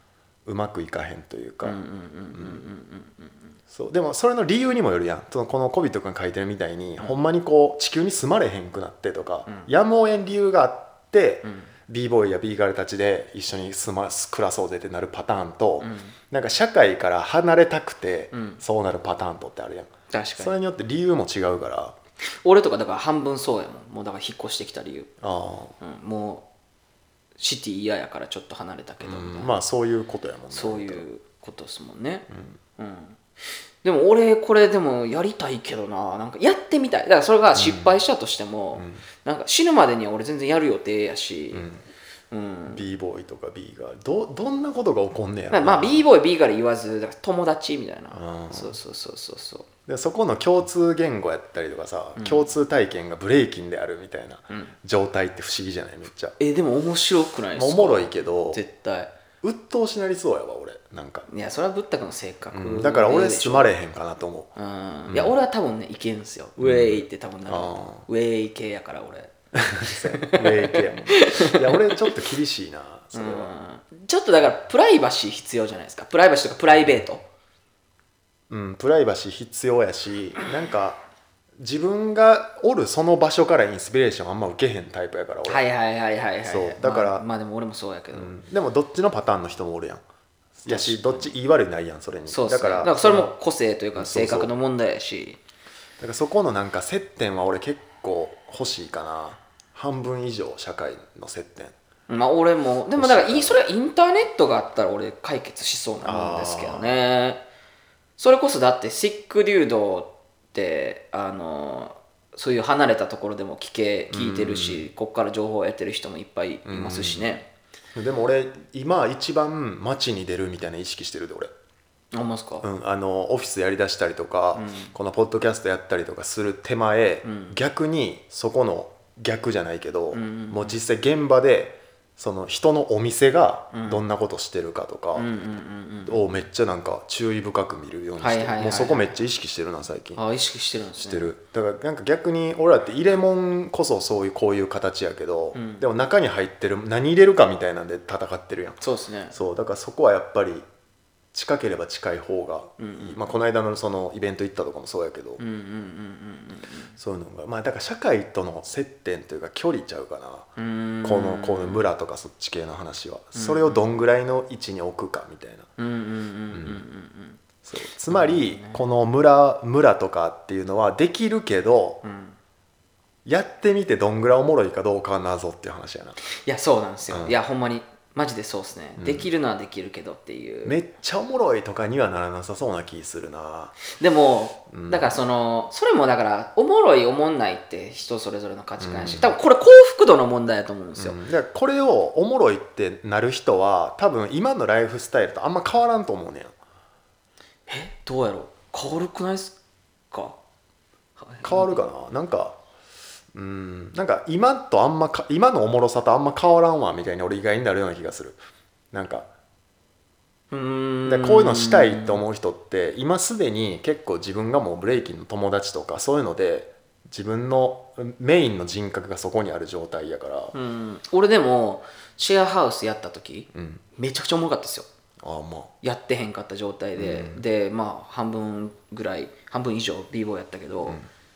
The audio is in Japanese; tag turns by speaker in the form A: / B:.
A: うまくいかへんというか、
B: うんうんうん
A: そうでもそれの理由にもよるやんそのこの小人君書いてるみたいに、ほんまにこう地球に住まれへんくなってとか、やむを得ん理由があって、b ボーイや b ガールたちで一緒に住ま暮らそうぜってなるパターンと、
B: うん
A: なんか社会から離れたくて、
B: うん
A: そうなるパターンとってあるやん
B: 確
A: そ
B: か
A: れ
B: に
A: によって理由も違うから
B: 俺とかだから半分そうやもんもうだから引っ越してきた理由、
A: あ
B: うん、もうシティ嫌やからちょっと離れたけ
A: ー、
B: ど、みたい
A: うん
B: な
A: まあそういうことやもんね
B: そういうことですもんねうん、でも俺これでもやりたいけどななんかやってみたいだからそれが失敗したとしても、なんか死ぬまでには俺全然やる予定やし、うん、
A: b ボーイとか b ガールどどんなことが起こんね
B: ま
A: やろ
B: あ、
A: な
B: まあ、b ボーイ b から言わずだから友達みたいな
A: うん
B: そうそうそうそうそう
A: でそこの共通言語やったりとかさ、共通体験がブレイキンであるみたいな状態って不思議じゃないめっちゃ、
B: えでも面白くないですか
A: おもろいけど
B: 絶対
A: 鬱陶しなりそうやわ俺なんか、
B: いやそれはぶったくの性格、
A: うんだから俺住まれへんかなと思
B: うん、いや俺は多分ねいけんすよ、ウェイって多分なる
A: あ
B: ウェイ系やから俺
A: う霊系やもんいや俺ちょっと厳しいなそれは
B: うんちょっとだからプライバシー必要じゃないですかプライバシーとかプライベート
A: うん、プライバシー必要やしなんか自分がおるその場所からインスピレーションあんま受けへんタイプやから俺、
B: はいはいはいはいはい
A: そうだから
B: まあ、まあでも俺もそうやけど、
A: うんでもどっちのパターンの人もおるやんやしどっち言い悪いないやんそれに
B: そうっすねだ
A: だか
B: から
A: ら
B: だからそれも個性という
A: う
B: か
A: んそうそ
B: 性
A: う
B: 格の問題やし
A: だからそこのなんか接点は俺結構欲しいかな半分以上社会の接点
B: まあ俺もでもだからいそれはインターネットがあったら俺解決しそうなんですけどねそれこそだってシックデュードってあのそういう離れたところでも聞け聞いてるし、ここから情報を得てる人もいっぱいいますしね、
A: でも俺今一番街に出るみたいな意識してるで俺、
B: 思いますか、
A: うん、あのオフィスやりだしたりとか、このポッドキャストやったりとかする手前、逆にそこの逆じゃないけど、もう実際現場でその人のお店がどんなことしてるかとか
B: うんうんうん
A: をめっちゃなんか注意深く見るように
B: はい
A: し
B: はい
A: て
B: はいはい
A: もうそこめっちゃ意識してるな最近
B: うんあ意識してるんです
A: し
B: ね
A: てるだからなんか逆に俺らって入れ物こそそういうこういう形やけど
B: うん
A: でも中に入ってる何入れるかみたいなんで戦ってるやん
B: そうですね
A: そうだからそこはやっぱり近ければ近い方がいい、
B: うんうん
A: まあ、この間のそのイベント行ったとかもそうやけど、
B: うんうんうん
A: そういうのがまあだから社会との接点というか距離ちゃうかな、
B: うんうんうーん
A: このこの村とかそっち系の話は、それをどんぐらいの位置に置くかみたいな
B: うんうんうんうんうんうん
A: そうつまり、この村村とかっていうのはできるけど、
B: ん
A: やってみてどんぐらいおもろいかどうかは謎っていう話やない
B: やそうなんですよ、
A: うん
B: いやほんまにマジでそうですね、できるのはできるけどっていう
A: めっちゃおもろいとかにはならなさそうな気するな
B: でも、
A: うん
B: だからそのそれもだからおもろいおもんないって人それぞれの価値観やし、
A: うん
B: 多分これ幸福度の問題だと思うんですよ、
A: うんだからこれをおもろいってなる人は多分今のライフスタイルとあんま変わらんと思うねん
B: えどうやろう変わるくないっすか
A: 変わるかななんかうんなんか今とあんまか今のおもろさとあんま変わらんわみたいに俺意外になるような気がするなんか
B: うーん
A: でこういうのしたいと思う人って今すでに結構自分がもうブレイキンの友達とかそういうので自分のメインの人格がそこにある状態やから
B: うん俺でもシェアハウスやった時
A: うん
B: めちゃくちゃおもろかったですよ
A: ああま
B: やってへんかった状態で、
A: うん
B: でまあ半分ぐらい半分以上 b ボーやったけど、
A: ん